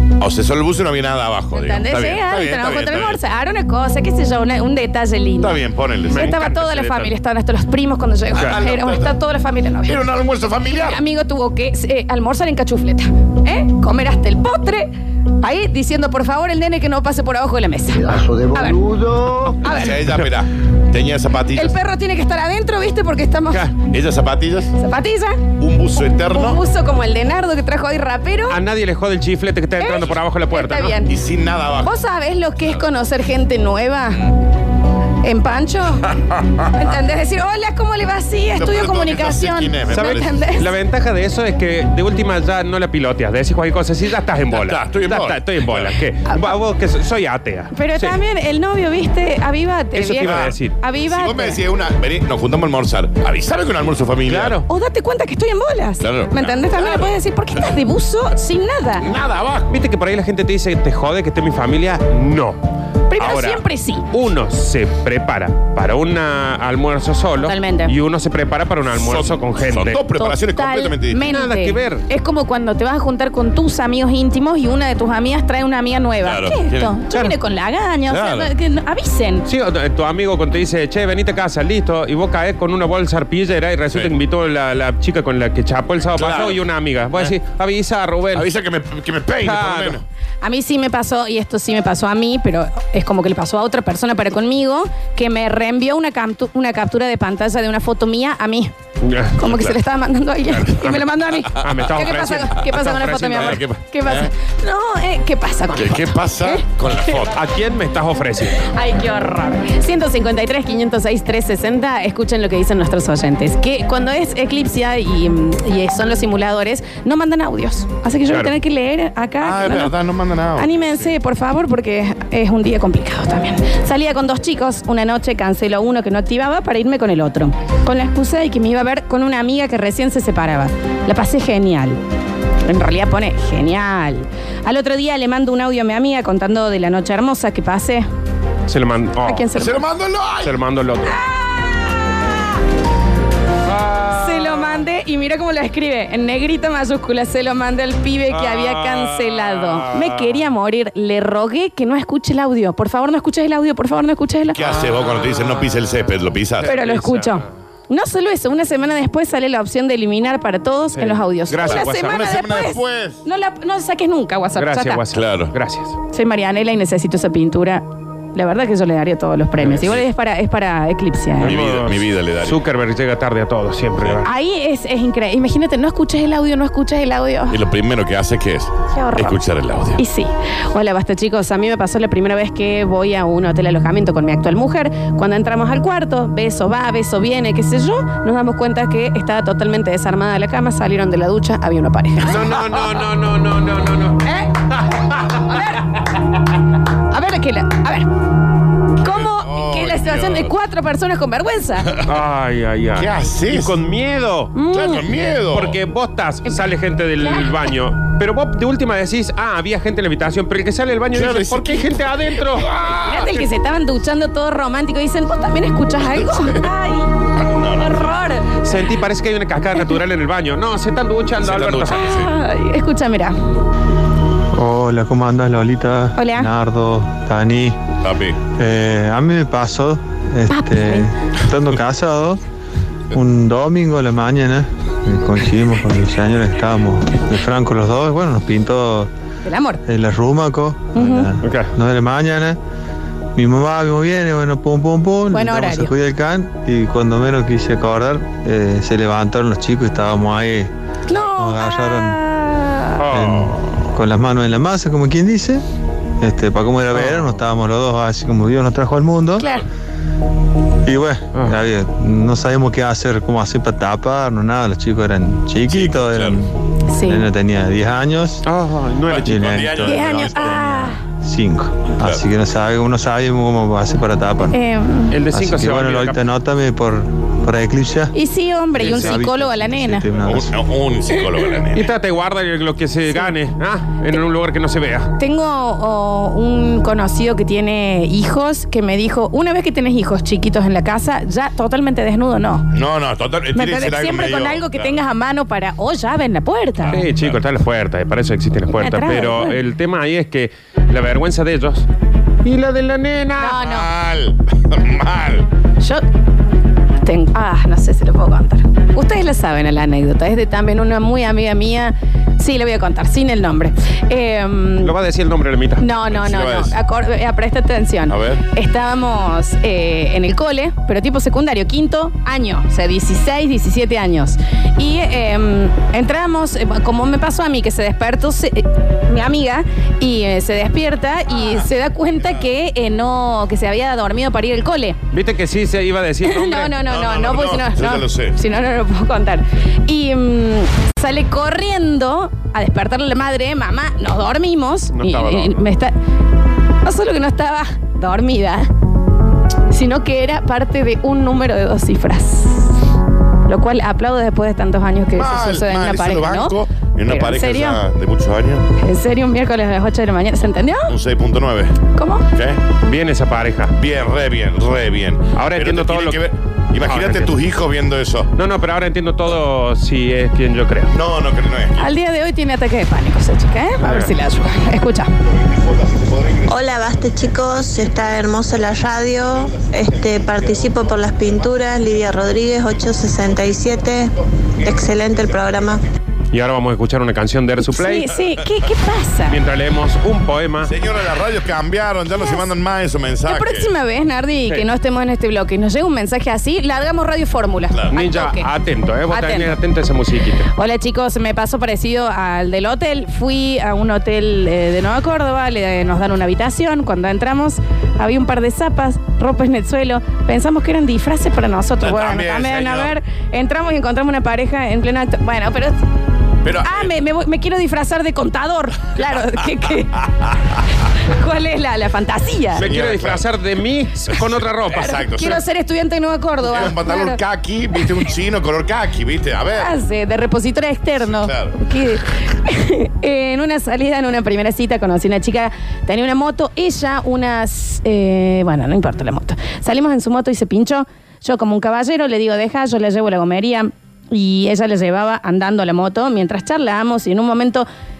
O sea, solo el buzo y no había nada abajo. digo. ¿Entendés? Está bien, Llega, está bien, está tenemos otra bien, está bien. almuerza. Ahora una cosa, qué sé yo, una- un detalle lindo. Está bien, ponele. sí. Me Estaba encanta toda ese la detalle. familia, estaban hasta los primos cuando llegó. Claro. Era- está toda la familia novia. Era un almuerzo familiar. Mi amigo tuvo que eh, almorzar en cachufleta, ¿eh? Comer hasta el postre, ahí diciendo, por favor, el nene que no pase por abajo de la mesa. Pedazo de A ver. boludo. A O sea, ver, ella, espera, tenía el zapatillas. perro tiene que estar adentro, ¿viste? Porque estamos... Acá. Ella zapatillas, Zapatilla, un buzo un eterno buzo como el de Nardo que trajo hoy rapero. Ah, A nadie le jode el chiflete que está entrando ¿eh? por abajo de la puerta. Está ¿no? bien. y sin nada abajo. ¿Vos sabés lo que es conocer gente nueva? ¿En Pancho? ¿Entendés? Decir, hola, ¿cómo le va? Sí, estudio peor todo que no sé comunicación. quién es, me ¿Sabés? parece. ¿Entendés? La ventaja de eso es que de última ya no la piloteas, decís cualquier cosa, sí, ya estás en Ya bola. está, estoy en Ya bola. Ah, está, estoy en bola. ¿Qué? Va, Vos que so- soy atea. Pero Sí. también el novio, viste, avívate. Eso te viejo. iba a decir. Avívate. Si vos me decías una, vení, nos juntamos a almorzar. Avísame con un almuerzo familiar. Claro. O date cuenta que estoy en bolas. Claro. ¿Me entendés? También le puedes decir, ¿por qué estás de buzo sin nada? Nada abajo. Viste que por ahí la gente te dice, ¿te jode que esté mi familia? No. Primero, siempre sí. Uno se prepara para un ah, almuerzo solo. Totalmente. Y uno se prepara para un almuerzo Son- con gente. Son dos preparaciones completamente distintas. Totalmente. Nada que ver. Es como cuando te vas a juntar con tus amigos íntimos y una de tus amigas trae una amiga nueva. Claro. ¿Qué es esto? Tiene- Yo Claro. vine con la gaña. o sea, Claro. no- que no- avisen. Sí, o tu- tu amigo cuando te dice, che, venite a casa, listo, y vos caes con una bolsa arpillera y resulta Sí. que invitó la, la chica con la que chapó el sábado Claro. Eh. pasado y una amiga. Vos decís, avisa, Rubén. Avisa que me, que me peine, por Claro. lo menos. A mí sí me pasó, y esto sí me pasó a mí, pero es como que le pasó a otra persona para conmigo, que me reenvió una, captu- una captura de pantalla de una foto mía a mí. Como que se le estaba mandando a ella y me lo mandó a mí. Ah, me estaba ¿Qué pasa, ofreciendo. ¿qué pasa con Me la estaba foto, mi amor? ofreciendo, ¿Qué, eh, ¿qué pa- pasa? eh? No, eh, ¿qué pasa con la ¿Qué, foto? qué pasa ¿Eh? con la foto? ¿A quién me estás ofreciendo? Ay, qué horror. 153, 506, 360. Escuchen lo que dicen nuestros oyentes. Que cuando es eclipsia y, mm, y son los simuladores, no mandan audios. Así que yo voy Claro. a tener que leer acá. Ah, es No, no. verdad, no manda nada. Anímense, por favor, porque es un día complicado también. Salía con dos chicos, una noche canceló uno que no activaba para irme con el otro. Con la excusa de que me iba a ver con una amiga que recién se separaba. La pasé genial. En realidad pone genial. Al otro día le mando un audio a mi amiga contando de la noche hermosa que pasé. Se lo mando. oh, ¿A quién se Se lo, lo mando en lo- se lo mando el otro. Ah. se lo mandé? Y mira cómo lo escribe. En negrita mayúscula se lo mandé al pibe que había Ah. cancelado. Me quería morir. Le rogué que no escuche el audio. Por favor, no escuches el audio. Por favor, no escuches el audio. ¿Qué haces vos cuando te dicen no pise el césped? ¿Lo pisas? Pero lo escucho. No solo eso, una semana después sale la opción de eliminar para todos Sí. en los audios. Gracias, una, WhatsApp. semana Una semana después. No, la, no la saques nunca, WhatsApp. ya Gracias, está. WhatsApp. Claro. Gracias. Soy Marianela y necesito esa pintura. La verdad que yo le daría todos los premios. Igual es para, es para Eclipse. ¿eh? Mi vida, mi vida le daría. Zuckerberg llega tarde a todo, siempre. ¿verdad? Ahí es, es increíble. Imagínate, no escuches el audio, no escuches el audio. Y lo primero que haces, ¿qué es? Qué horror. Escuchar el audio. Y sí. Hola, basta chicos. A mí me pasó la primera vez que voy a un hotel alojamiento con mi actual mujer. Cuando entramos al cuarto, beso va, beso viene, qué sé yo, nos damos cuenta que estaba totalmente desarmada la cama, salieron de la ducha, había una pareja. No, no, no, no, no, no, no, no, no. ¿Eh? A ver. A ver, que la- a ver. ¿Cómo Ay, que la situación de Dios. cuatro personas con vergüenza? Ay, ay, ay. Ah. ¿Qué haces? Y con miedo. Mm. Claro, con miedo. Porque vos estás, sale gente del baño. Pero vos de última decís, ah, había gente en la habitación. Pero el que sale del baño Claro, dice, sí. ¿por qué hay gente adentro? Mirate el que se estaban duchando todo romántico y dicen, ¿vos también escuchas algo? ¡Ay! ¡Qué horror! Sentí, parece que hay una cascada natural en el baño. No, se están duchando, Se están Alberto. duchando. Ay, escucha, mira. Hola, ¿cómo andas Lolita? Hola. Nardo, Dani. Papi. Eh, a mí me pasó, Papi. este, estando casado, un domingo a la mañana, eh, coincidimos con mi señora, estábamos de Franco los dos, bueno, nos pintó Del amor. el arrúmaco a Ujú. las Ok. 9 de la mañana. Mi mamá, mi mamá viene, bueno, pum, pum, pum. Buen nos damos horario. sacudida el can y cuando menos quise acordar, eh, se levantaron los chicos y estábamos ahí No. Nos agarraron. ah. en- con las manos en la masa, como quien dice. Este, para cómo era verano, estábamos los dos así como Dios nos trajo al mundo. Oh. Claro. Oh. Y bueno, Ah. está bien, no sabemos qué hacer, cómo hacer para tapar, no nada. Los chicos eran Chicos, chiquitos, eran, Sí. el nene tenía 10 años Ah, no era y chico. el Con 10 nenito años. ¿Qué de año? 11 Ah. tenía 5. Así que no sabe, uno sabe cómo hacer para tapar. em, El de Así 5 que se bueno, va ahorita anótame por, por Eclipse. y sí, hombre, y un Sí, sí. psicólogo a la Sí, sí, nena. te- un abrazo. Un, un psicólogo, la nena. Y trata de guardar lo que se gane, ¿ah? En un lugar que no se vea. Tengo oh, un conocido que tiene hijos que me dijo, una vez que tenés hijos chiquitos en la casa, ya totalmente desnudo no. No, no, total. Me tiene que ser parece algo siempre medio- con algo que claro. tengas a mano para, o llave en la puerta. Sí, chicos, están las puertas, y para eso existen las puertas. Atrás, Pero bueno. el tema ahí es que la vergüenza de ellos y la de la nena. No, no. Mal, mal. Yo tengo, ah, no sé si lo puedo contar. Ustedes la saben la anécdota, es de también una muy amiga mía. Sí, la voy a contar, sin el nombre. Em, Lo va a decir el nombre de la mitad. No, no, Sí no, lo no. es. Acor- eh, presta atención. A ver. Estábamos eh, en el cole, pero tipo secundario, quinto año, o sea, 16, 17 años. Y eh, entramos, eh, como me pasó a mí, que se despertó se- eh, mi amiga y eh, se despierta y se da cuenta que eh, no, que se había dormido para ir al cole. ¿Viste que sí se iba a decir nombre? No, no, no, no, no, No, no, porque si no, no, yo ya no, lo sé. Si no, no lo puedo contar. Y mm, sale corriendo a despertarle a la madre, mamá, nos dormimos. No y, estaba y- dormida. me está. No solo que no estaba dormida, sino que era parte de un número de dos cifras. Lo cual aplaudo después de tantos años que eso mal, sucede en mal. una Eso lo pareja, banco ¿no? En una Pero, pareja ¿En serio? ya de muchos años. ¿En serio un miércoles a las 8 de la mañana? ¿Se entendió? Un 6.9. ¿Cómo? ¿Qué? Bien esa pareja. Bien, re bien, re bien. Ahora entiendo te todo tiene lo que que- ver- Ahora Imagínate entiendo. tus hijos viendo eso. No, no, pero ahora entiendo todo si es quien yo creo. No, no, que no es. Al día de hoy tiene ataque de pánico esa chica, ¿eh? A ver si la ayuda. Escucha. Hola, basta chicos, está hermosa la radio. Este participo por las pinturas, Livia Rodríguez 867. Excelente el programa. Y ahora vamos a escuchar una canción de Air Sí, Supply sí. ¿Qué, qué pasa? mientras leemos un poema. Señora, las radios cambiaron, ya no se mandan más esos mensajes. La próxima vez, Nardi, Sí. que no estemos en este bloque y nos llega un mensaje así, largamos Radio Fórmula. Al Ninja, toque. atento, ¿eh? Vos Atento. tenés atento a esa musiquita. Hola chicos, me pasó parecido al del hotel. Fui a un hotel eh, de Nueva Córdoba, le- eh, nos dan una habitación. Cuando entramos, había un par de zapas, ropa en el suelo. Pensamos que eran disfraces para nosotros. Ah, bueno, también, también, a señor. ver, entramos y encontramos una pareja en pleno acto. Bueno, pero. Pero, eh, Ah, me, me voy- me quiero disfrazar de contador. Claro, ¿qué, qué? cuál es la, la fantasía? Me Señora, quiero disfrazar de mí con otra ropa. Exacto. Quiero sí. ser estudiante de Nueva Córdoba. Era un pantalón Claro. kaki, viste, un chino color kaki, viste, a ver. hace de repositorio externo. Sí, claro. Que- en una salida, en una primera cita, conocí una chica, tenía una moto, ella unas... eh, bueno, no importa la moto. Salimos en su moto y se pinchó. Yo como un caballero le digo, deja, yo la llevo a la gomería. Y ella le llevaba andando la moto mientras charlábamos y en un momento,